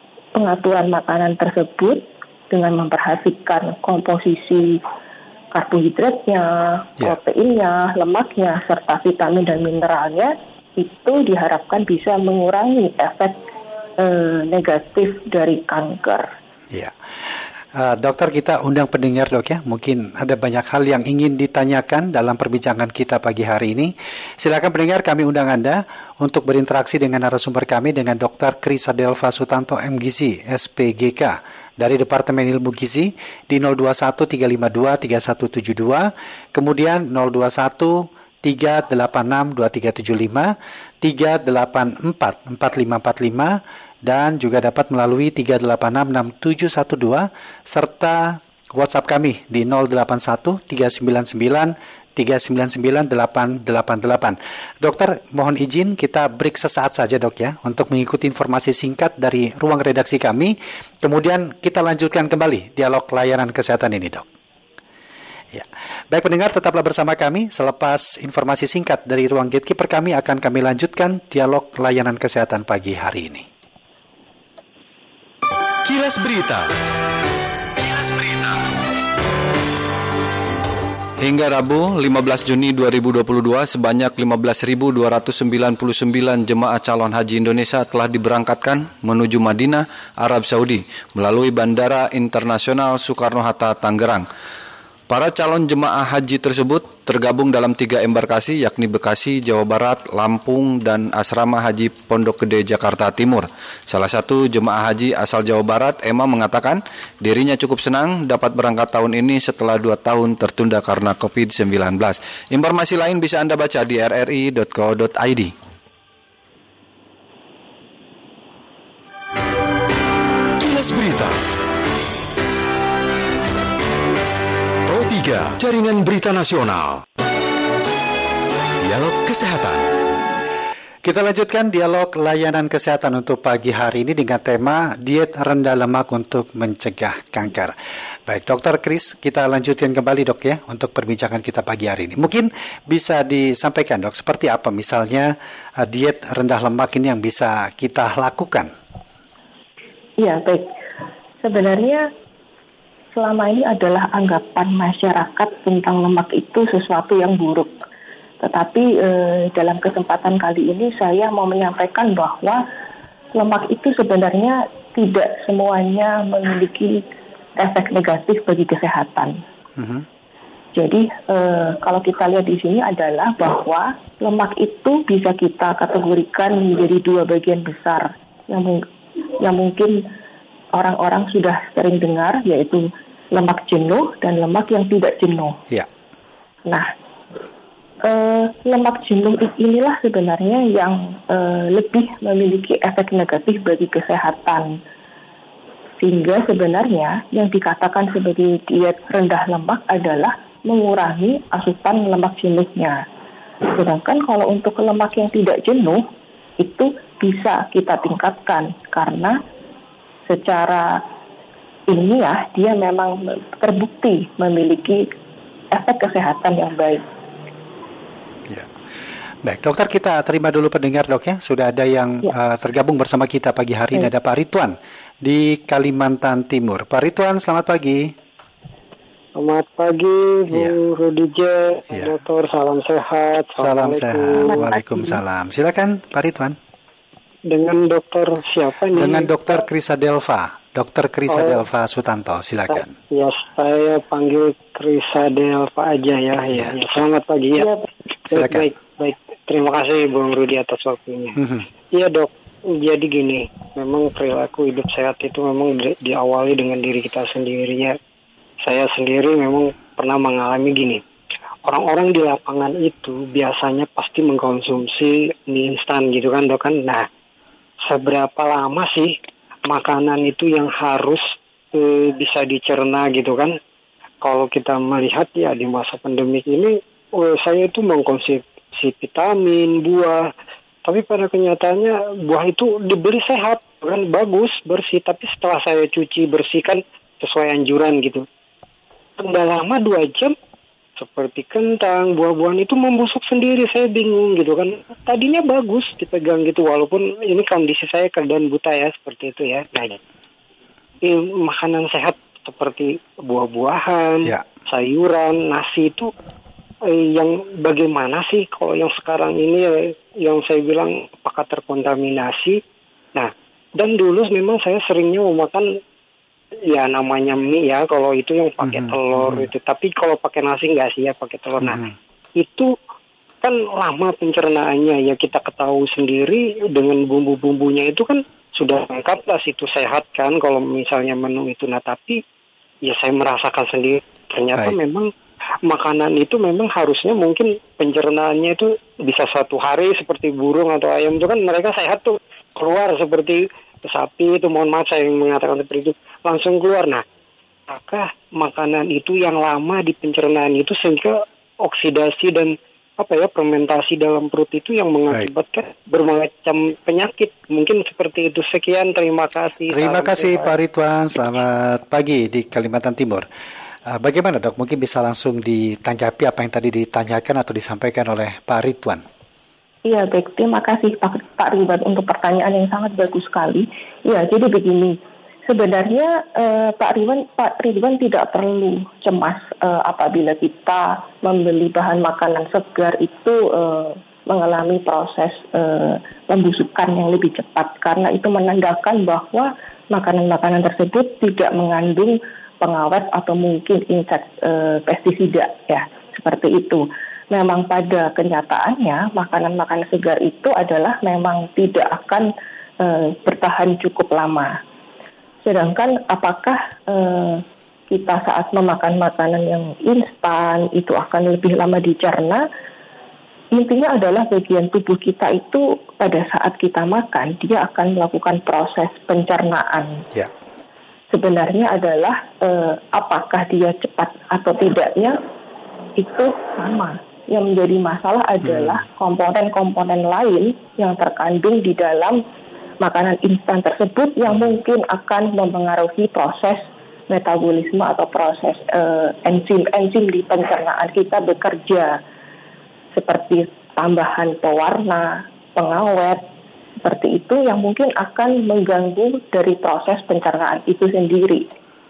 pengaturan makanan tersebut dengan memperhatikan komposisi karbohidratnya, yeah. proteinnya, lemaknya, serta vitamin dan mineralnya itu diharapkan bisa mengurangi efek eh, negatif dari kanker. Ya. Uh, dokter kita undang pendengar dok ya, mungkin ada banyak hal yang ingin ditanyakan dalam perbincangan kita pagi hari ini. Silakan pendengar kami undang Anda untuk berinteraksi dengan narasumber kami dengan Dr. Kris Adelva Sutanto MGC SPGK dari Departemen Ilmu Gizi di 021 352 3172, kemudian 021 386 2375, 384 4545 dan juga dapat melalui 3866712 serta WhatsApp kami di 081 399 399 Dokter, mohon izin kita break sesaat saja dok ya untuk mengikuti informasi singkat dari ruang redaksi kami. Kemudian kita lanjutkan kembali dialog layanan kesehatan ini dok. Ya. Baik pendengar, tetaplah bersama kami. Selepas informasi singkat dari ruang gatekeeper kami akan kami lanjutkan dialog layanan kesehatan pagi hari ini. Kilas Berita. Hingga Rabu 15 Juni 2022 sebanyak 15.299 jemaah calon haji Indonesia telah diberangkatkan menuju Madinah, Arab Saudi melalui Bandara Internasional Soekarno-Hatta, Tangerang. Para calon jemaah haji tersebut tergabung dalam tiga embarkasi yakni Bekasi, Jawa Barat, Lampung, dan Asrama Haji Pondok Gede, Jakarta Timur. Salah satu jemaah haji asal Jawa Barat, Emma mengatakan dirinya cukup senang dapat berangkat tahun ini setelah dua tahun tertunda karena COVID-19. Informasi lain bisa Anda baca di rri.co.id. 3. Jaringan Berita Nasional. Dialog Kesehatan. Kita lanjutkan dialog layanan kesehatan untuk pagi hari ini dengan tema diet rendah lemak untuk mencegah kanker. Baik, Dokter Kris, kita lanjutkan kembali dok ya untuk perbincangan kita pagi hari ini. Mungkin bisa disampaikan dok, seperti apa misalnya uh, diet rendah lemak ini yang bisa kita lakukan? Iya, baik. Sebenarnya selama ini adalah anggapan masyarakat tentang lemak itu sesuatu yang buruk. Tetapi eh, dalam kesempatan kali ini saya mau menyampaikan bahwa lemak itu sebenarnya tidak semuanya memiliki efek negatif bagi kesehatan. Uh-huh. Jadi eh, kalau kita lihat di sini adalah bahwa lemak itu bisa kita kategorikan menjadi dua bagian besar yang yang mungkin orang-orang sudah sering dengar yaitu lemak jenuh dan lemak yang tidak jenuh. Ya. Nah, eh, lemak jenuh inilah sebenarnya yang eh, lebih memiliki efek negatif bagi kesehatan. Sehingga sebenarnya yang dikatakan sebagai diet rendah lemak adalah mengurangi asupan lemak jenuhnya. Sedangkan kalau untuk lemak yang tidak jenuh itu bisa kita tingkatkan karena secara ilmiah dia memang terbukti memiliki efek kesehatan yang baik. Ya. Baik, dokter kita terima dulu pendengar dok ya. Sudah ada yang ya. uh, tergabung bersama kita pagi hari ini. Ada Pak Rituan di Kalimantan Timur. Pak Rituan, selamat pagi. Selamat pagi, Bu ya. Rudije, ya. dokter, salam sehat. Salam sehat, Waalaikumsalam. Silakan Pak Rituan. Dengan dokter siapa nih? Dengan dokter Krisa Delva. Dokter Krisa oh, Delva Sutanto, silakan. Ya, saya panggil Krisa Delva aja ya. Ya, ya. selamat pagi ya. ya. Silakan. Baik, baik, Terima kasih Bung Rudi atas waktunya. Mhm. Iya mm -hmm. dok, jadi gini, memang perilaku hidup sehat itu memang di, diawali dengan diri kita sendiri ya. Saya sendiri memang pernah mengalami gini. Orang-orang di lapangan itu biasanya pasti mengkonsumsi mie instan gitu kan dok kan. Nah, seberapa lama sih makanan itu yang harus e, bisa dicerna gitu kan. Kalau kita melihat ya di masa pandemi ini, oh, saya itu mengkonsumsi vitamin, buah, tapi pada kenyataannya buah itu dibeli sehat, kan bagus, bersih. Tapi setelah saya cuci bersihkan sesuai anjuran gitu, tidak lama dua jam seperti kentang, buah-buahan itu membusuk sendiri. Saya bingung gitu kan. Tadinya bagus dipegang gitu walaupun ini kondisi saya keadaan buta ya seperti itu ya. Nah, ini makanan sehat seperti buah-buahan, ya. sayuran, nasi itu eh, yang bagaimana sih kalau yang sekarang ini eh, yang saya bilang apakah terkontaminasi? Nah, dan dulu memang saya seringnya memakan ya namanya mie ya kalau itu yang pakai Mhm, telur mhm. itu tapi kalau pakai nasi nggak sih ya pakai telur nah Mhm. itu kan lama pencernaannya ya kita ketahui sendiri dengan bumbu-bumbunya itu kan sudah lengkap lah situ sehat kan kalau misalnya menu itu nah tapi ya saya merasakan sendiri ternyata Baik. memang makanan itu memang harusnya mungkin pencernaannya itu bisa satu hari seperti burung atau ayam itu kan mereka sehat tuh keluar seperti sapi itu mohon maaf saya yang mengatakan seperti itu langsung keluar nah apakah makanan itu yang lama di pencernaan itu sehingga oksidasi dan apa ya fermentasi dalam perut itu yang mengakibatkan bermacam penyakit mungkin seperti itu sekian terima kasih Terima kasih. Pak Ridwan, selamat pagi di Kalimantan Timur. Uh, Bagaimana dok? Mungkin bisa langsung ditanggapi apa yang tadi ditanyakan atau disampaikan oleh Pak Ridwan. Iya baik, terima kasih Pak, Pak Ridwan untuk pertanyaan yang sangat bagus sekali. Ya, jadi begini, sebenarnya eh, Pak Ridwan Pak Ridwan tidak perlu cemas eh, apabila kita membeli bahan makanan segar itu eh, mengalami proses eh, pembusukan yang lebih cepat karena itu menandakan bahwa makanan-makanan tersebut tidak mengandung pengawet atau mungkin insek eh, pestisida ya seperti itu. Memang pada kenyataannya makanan-makanan segar itu adalah memang tidak akan eh, bertahan cukup lama. Sedangkan apakah eh, kita saat memakan makanan yang instan itu akan lebih lama dicerna? Intinya adalah bagian tubuh kita itu pada saat kita makan dia akan melakukan proses pencernaan Ya, sebenarnya adalah eh, apakah dia cepat atau tidaknya itu sama. Yang menjadi masalah adalah komponen-komponen lain yang terkandung di dalam makanan instan tersebut yang mungkin akan mempengaruhi proses metabolisme atau proses eh, enzim-enzim di pencernaan kita bekerja seperti tambahan pewarna, pengawet, seperti itu yang mungkin akan mengganggu dari proses pencernaan itu sendiri.